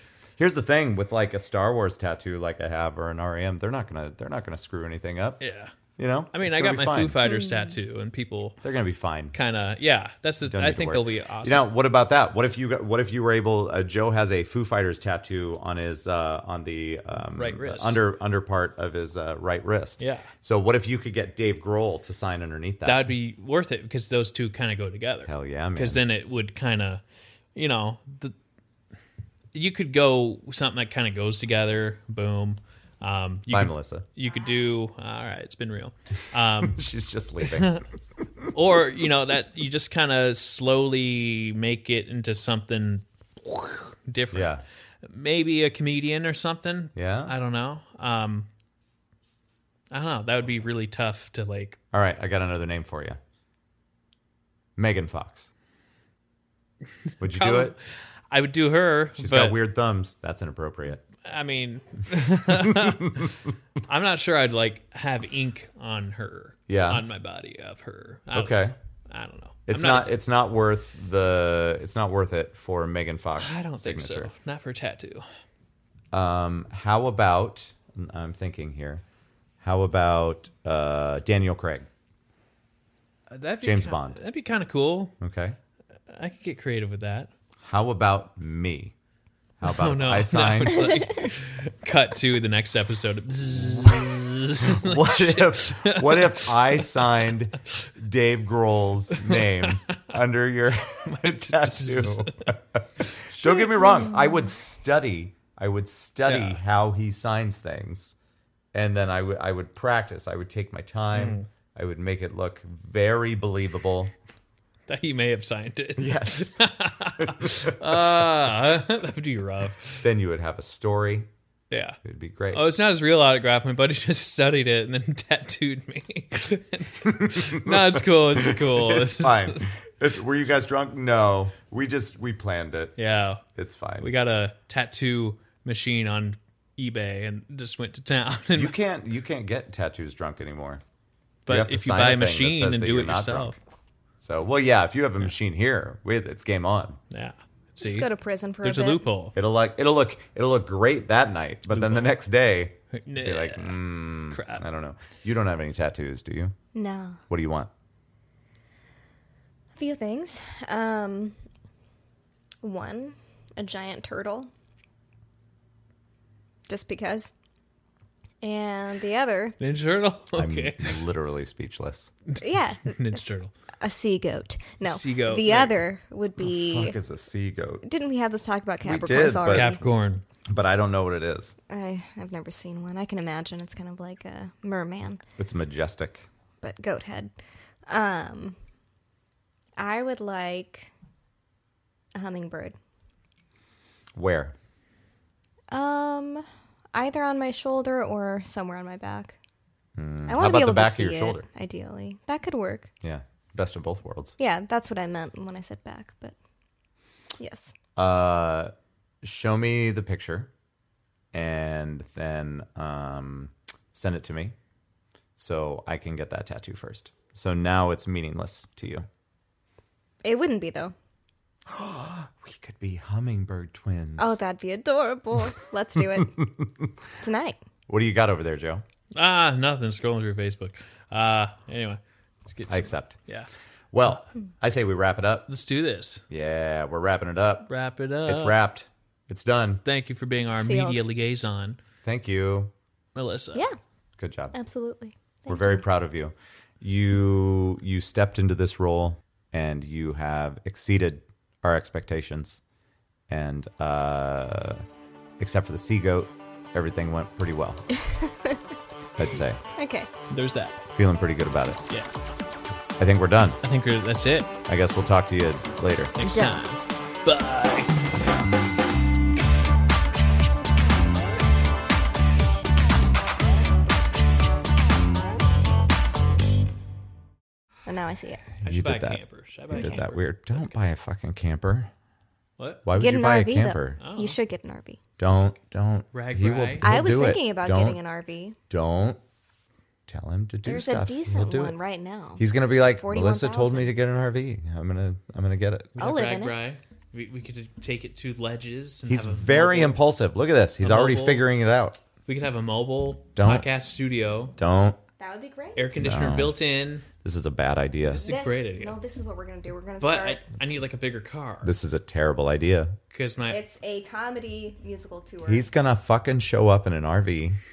Here's the thing with like a Star Wars tattoo like I have or an REM, they're not going to they're not going to screw anything up, yeah. you know? I mean, It's I gonna got be my fine. Foo Fighters tattoo, and people They're going to be fine. kind of, yeah, that's the, Don't I need to think worry. they'll be awesome. You know, what about that? What if you got? What if you were able? Uh, Joe has a Foo Fighters tattoo on his uh, on the um, Right wrist. under under part of his uh, right wrist. Yeah. So what if you could get Dave Grohl to sign underneath that? that would be worth it because those two kind of go together. Hell yeah, man. Because then it would kind of, you know, the, you could go something that kind of goes together. Boom. Um, you Bye, could, Melissa. you could do. All right, it's been real. She's just leaving. Or you know that you just kind of slowly make it into something different. yeah. Maybe a comedian or something. Yeah. I don't know. Um, I don't know. That would be really tough to like. All right, I got another name for you. Megan Fox. Would you do Probably- it? I would do her. She's Um, but got weird thumbs. That's inappropriate. I mean, I'm not sure I'd like have ink on her. Yeah. On my body of her. I don't Okay. know. I don't know. It's I'm not, It's not worth the. It's not worth it for Megan Fox. I don't think signature. so. Not for a tattoo. How about I'm thinking here. How about uh, Daniel Craig? Uh, That'd be James ki- Bond. That'd be kind of cool. Okay. I could get creative with that. How about me? How about Oh if no! I No, sign? it's like, cut to the next episode. Bzzz. what if what if I signed Dave Grohl's name under your tattoo? Don't get me wrong. I would study I would study Yeah. how he signs things, and then I would I would practice. I would take my Hmm. time. I would make it look very believable. That he may have signed it. yes. Uh, that would be rough. then you would have a story. Yeah. It'd be great. Oh, it's not his real autograph. My buddy just studied it and then tattooed me. no, it's cool. It's cool. it's fine. It's, were you guys drunk? No, we just we planned it. Yeah. It's fine. We got a tattoo machine on eBay and just went to town. And, you can't you can't get tattoos drunk anymore. but have to if you sign a buy a thing that machine says and that do you're it not yourself. So well, yeah. If you have a machine here, with it's game on. Yeah. See? Just go to prison for There's a a bit. loophole. It'll like it'll look it'll look great that night, but then the next day, Nah, you're like, mm, crap. I don't know. You don't have any tattoos, do you? No. What do you want? A few things. Um, one, a giant turtle. Just because. And the other, Ninja Turtle? Okay. I'm literally speechless. yeah, Ninja Turtle. a sea goat. No, Sea goat, The right. other would be. Fuck is a sea goat, Didn't we have this talk about Capricorns did, but- already? Capricorn. but I don't know what it is. I, I've never seen one. I can imagine it's kind of like a merman, It's majestic. but goat head. Um, I would like a hummingbird. Where? Um, either on my shoulder or somewhere on my back. I Hmm. How want about to be the able back to of see your it, shoulder? ideally. That could work. Yeah, best of both worlds. Yeah, that's what I meant when I said back, but yes. Uh, show me the picture, and then um, send it to me, so I can get that tattoo first. So now it's meaningless to you. It wouldn't be though. We could be hummingbird twins. Oh, that'd be adorable. Let's do it tonight. What do you got over there, Joe? Ah, nothing. Scrolling through Facebook. Uh, anyway. Let's get I some- accept. yeah. Well, I say we wrap it up. Let's do this. Yeah, we're wrapping it up. Wrap it up. It's wrapped. It's done. Thank you for being our Sealed. media liaison, Thank you. Melissa. Yeah, Good job. absolutely. We're very proud of you. You you stepped into this role and you have exceeded our expectations. And uh, except for the sea goat, everything went pretty well. I'd say Okay. There's that. feeling pretty good about it. Yeah. I think we're done. I think we're- that's it. I guess we'll talk to you later. Next Done. time. Bye. And now I see it. I You should buy did a that. camper. Should I buy You a did that camper? weird. Don't buy a fucking camper. What? Why would Get you an buy RV a though. camper? You should get an RV. Don't don't. Rag he will, ride. I he'll was do it. thinking about Don't- getting an RV. Don't tell him to do There's stuff. a decent he'll do one it. right now. He's gonna be like 41,000. Melissa told me to get an RV. I'm gonna I'm gonna get it. I'll live in it. Rye. We, we could take it to ledges. And He's have a very Mobile, impulsive. Look at this. He's a already mobile- figuring it out. we could have a mobile Don't. podcast studio, Don't. That would be great. air conditioner No. built in. This is a bad idea. This is a great idea. No, this is what we're gonna do. We're gonna but start. I, I need like a bigger car This is a terrible idea. because my It's a comedy musical tour. He's gonna fucking show up in an RV